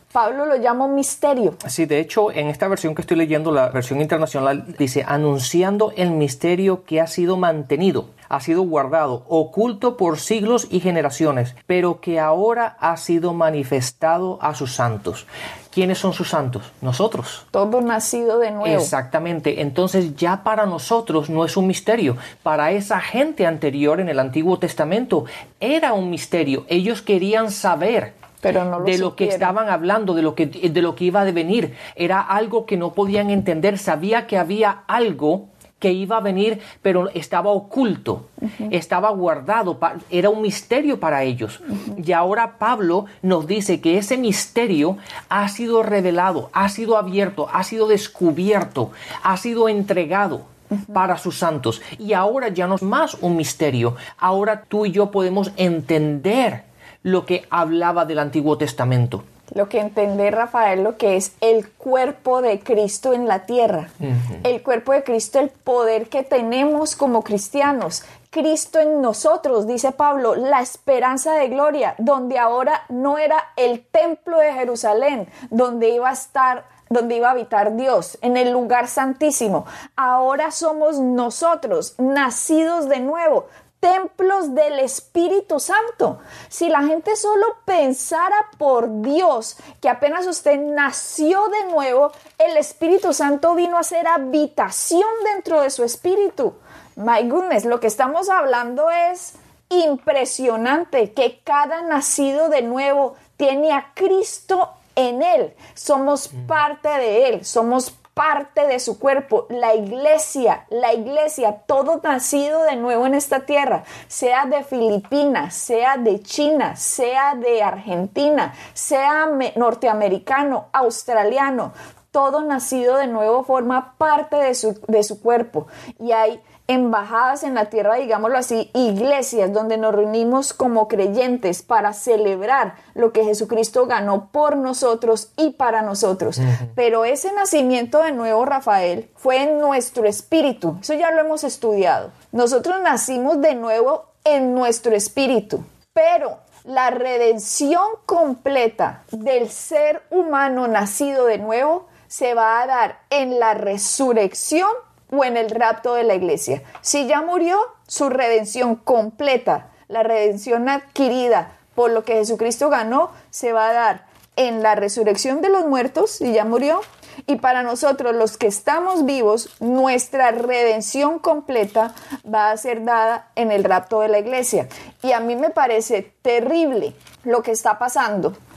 Pablo lo llama un misterio. Sí, de hecho, en esta versión que estoy leyendo, la versión internacional, dice, anunciando el misterio que ha sido mantenido, ha sido guardado, oculto por siglos y generaciones, pero que ahora ha sido manifestado a sus santos. ¿Quiénes son sus santos? Nosotros. Todo nacido de nuevo. Exactamente. Entonces ya para nosotros no es un misterio. Para esa gente anterior en el Antiguo Testamento era un misterio. Ellos querían saber de lo que estaban hablando, de lo que, de lo que iba a devenir. Era algo que no podían entender. Sabía que había algo que iba a venir, pero estaba oculto, estaba guardado, era un misterio para ellos. Y ahora Pablo nos dice que ese misterio ha sido revelado, ha sido abierto, ha sido descubierto, ha sido entregado para sus santos. Y ahora ya no es más un misterio, ahora tú y yo podemos entender lo que hablaba del Antiguo Testamento. Lo que entender, Rafael, lo que es el cuerpo de Cristo en la tierra. El cuerpo de Cristo, el poder que tenemos como cristianos. Cristo en nosotros, dice Pablo, la esperanza de gloria, donde ahora no era el templo de Jerusalén, donde iba a estar donde iba a habitar Dios, en el lugar santísimo. Ahora somos nosotros, nacidos de nuevo, templos del Espíritu Santo. Si la gente solo pensara por Dios que apenas usted nació de nuevo, el Espíritu Santo vino a ser habitación dentro de su espíritu. My goodness, lo que estamos hablando es impresionante que cada nacido de nuevo tiene a Cristo en él. Somos mm. parte de él, somos parte de su cuerpo, la iglesia, la iglesia, todo nacido de nuevo en esta tierra, sea de Filipinas, sea de China, sea de Argentina, sea norteamericano, australiano, todo nacido de nuevo forma parte de su, de su cuerpo. Y hay embajadas en la tierra, digámoslo así, iglesias donde nos reunimos como creyentes para celebrar lo que Jesucristo ganó por nosotros y para nosotros. Pero ese nacimiento de nuevo, Rafael, fue en nuestro espíritu. Eso ya lo hemos estudiado. Nosotros nacimos de nuevo en nuestro espíritu. Pero la redención completa del ser humano nacido de nuevo se va a dar en la resurrección o en el rapto de la iglesia. Si ya murió, su redención completa, la redención adquirida por lo que Jesucristo ganó, se va a dar en la resurrección de los muertos, si ya murió, y para nosotros los que estamos vivos, nuestra redención completa va a ser dada en el rapto de la iglesia. Y a mí me parece terrible lo que está pasando,